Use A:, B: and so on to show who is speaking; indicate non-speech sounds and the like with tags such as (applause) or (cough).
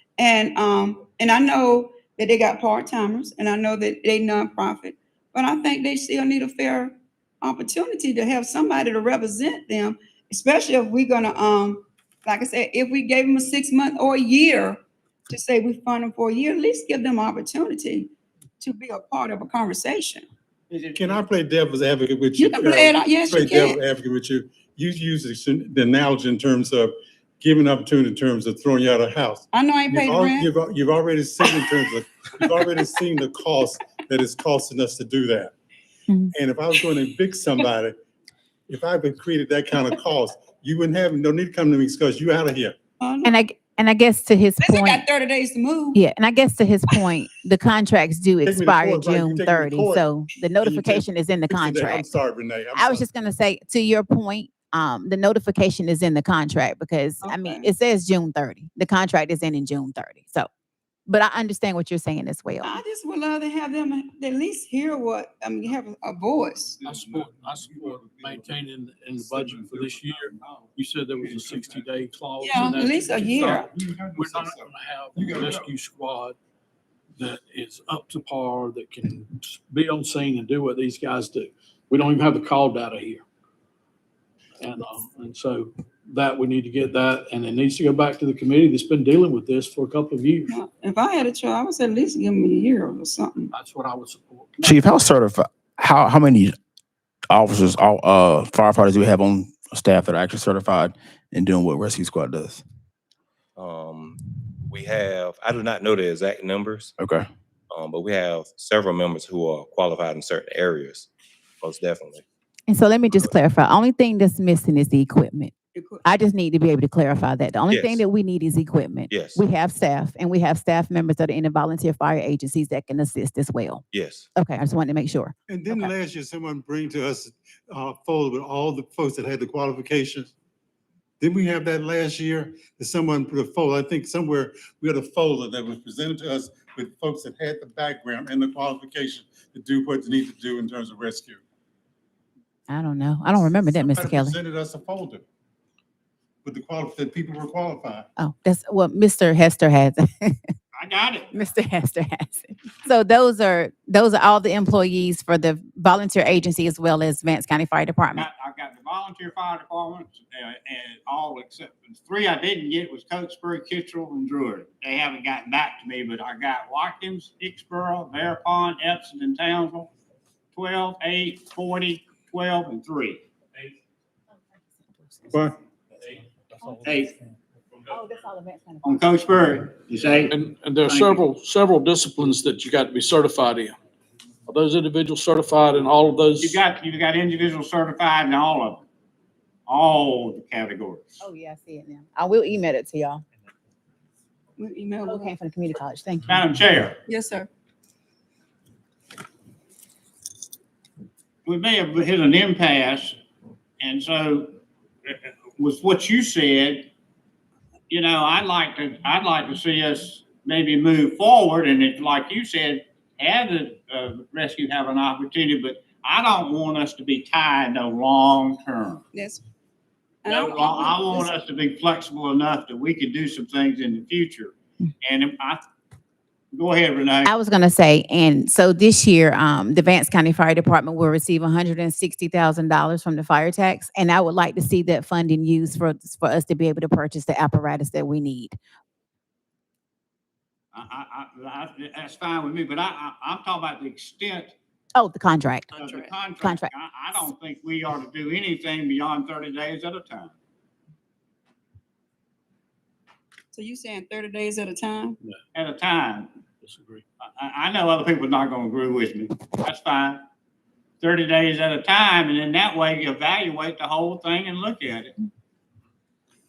A: And, um, and I know that they got part-timers, and I know that they nonprofit, but I think they still need a fair opportunity to have somebody to represent them, especially if we're gonna, um, like I said, if we gave them a six-month or a year to say we fund them for a year, at least give them opportunity to be a part of a conversation.
B: Can I play devil's advocate with you?
A: You can play it, out- yes,
B: Play
A: you can.
B: devil's advocate with you. You use the syn- the analogy in terms of giving opportunity in terms of throwing you out of the house.
A: I know I ain't
B: You've
A: paid the
B: al-
A: rent.
B: You've, al- you've already seen in terms of, you've already seen the cost that it's costing us to do that.
C: Mhm.
A: Mm.
B: And if I was going to evict somebody, if I had created that kind of cost, you wouldn't have, no need to come to me because you out of here.
A: I know.
C: And I, and I guess to his
A: Listen,
C: point,
A: Uh, got thirty days to move.
C: yeah, and I guess to his point, the contracts do
B: me to
C: expire
B: court, right, you
C: June
B: take me to
C: thirty,
B: court,
C: so the
B: take-
C: notification is in the
B: Fix it there. I'm
C: contract.
B: sorry, Renee. I'm
C: I was
B: sorry.
C: just gonna say, to your point, um, the notification is in the contract because, I mean,
A: Okay.
C: it says June thirty. The contract is in in June thirty, so. But I understand what you're saying as well.
A: I just would love to have them at least hear what, I mean, have a- a voice.
D: I support, I support maintaining in the budget for this year. You said there was a sixty day
B: Oh,
D: clause. in
A: Yeah, at
D: that.
A: least a year.
D: We're not gonna have a rescue squad that is up to par, that can be on scene and do what these guys do. We don't even have the call data here. And, um, and so that, we need to get that, and it needs to go back to the committee that's been dealing with this for a couple of years.
A: Now, If I had a child, I would say at least give them a year or something.
D: That's what I would support.
E: Chief, how certified, how, how many officers, all, uh, firefighters do we have on staff that are actually certified in doing what rescue squad does?
F: Um, we have, I do not know the exact numbers,
E: Okay.
F: um, but we have several members who are qualified in certain areas, most definitely.
C: And so let me just clarify, only thing that's missing is the equipment.
A: It could-
C: I just need to be able to clarify that. The only thing
F: Yes.
C: that we need is equipment.
F: Yes,
C: We have staff and we have staff members that are in the volunteer fire agencies that can assist as well.
F: yes.
C: Okay, I just wanted to make sure.
B: And then
C: Okay.
B: last year, someone bring to us a folder with all the folks that had the qualifications. Didn't we have that last year? That someone put a folder, I think somewhere, we had a folder that was presented to us with folks that had the background and the qualification to do what they need to do in terms of rescue.
C: I don't know. I don't remember that, Mr.
B: Somebody
C: Kelly.
B: Presented us a folder with the qual, that people were qualified.
C: Oh, that's what Mr. Hester has. it. (laughs)
D: I got it.
C: Mr. Hester has it. So those are, those are all the employees for the volunteer agency as well as Vance County Fire Department.
G: got, I've got the volunteer fire departments, uh, and all except, the three I didn't get was Cokesbury, Kittrell, and Drury. They haven't gotten back to me, but I got Watkins, Hicksboro, Bear Pond, Epsom, and Townsville, twelve, eight, forty, twelve, and three.
B: But
G: Eight
C: Oh, that's all Vance County.
G: on Cokesbury, you say?
D: And, and there are
G: Thank you.
D: several, several disciplines that you got to be certified in. Are those individuals certified in all of those?
G: You got, you got individual certified in all of them, all the categories.
C: Oh, yeah, I see it now. I will email it to y'all.
A: we email
C: We
A: with-
C: came from the community college. Thank you.
G: Madam Chair.
A: Yes, sir.
G: we may have hit an impasse. And so uh, with what you said, you know, I'd like to, I'd like to see us maybe move forward and it, like you said, have the uh, rescue have an opportunity, but I don't want us to be tied no long term.
A: Yes. And
C: Um,
G: No, I I want us to be flexible enough that we can do some things in the future. And if I, go ahead, Renee.
C: Hmm. I was gonna say, and so this year, um, the Vance County Fire Department will receive hundred and sixty thousand dollars from the fire tax. And I would like to see that funding used for, for us to be able to purchase the apparatus that we need.
G: I, I, I, that's fine with me, but I, I, I'm talking about the extent
C: Oh, the contract.
G: of the
A: Contract.
G: contract.
C: Contract.
G: I, I don't think we ought to do anything beyond thirty days at a time.
A: So you saying thirty days at a time?
G: At a time.
D: Disagree.
G: I, I- I know other people are not gonna agree with me. That's fine. Thirty days at a time, and then that way you evaluate the whole thing and look at it.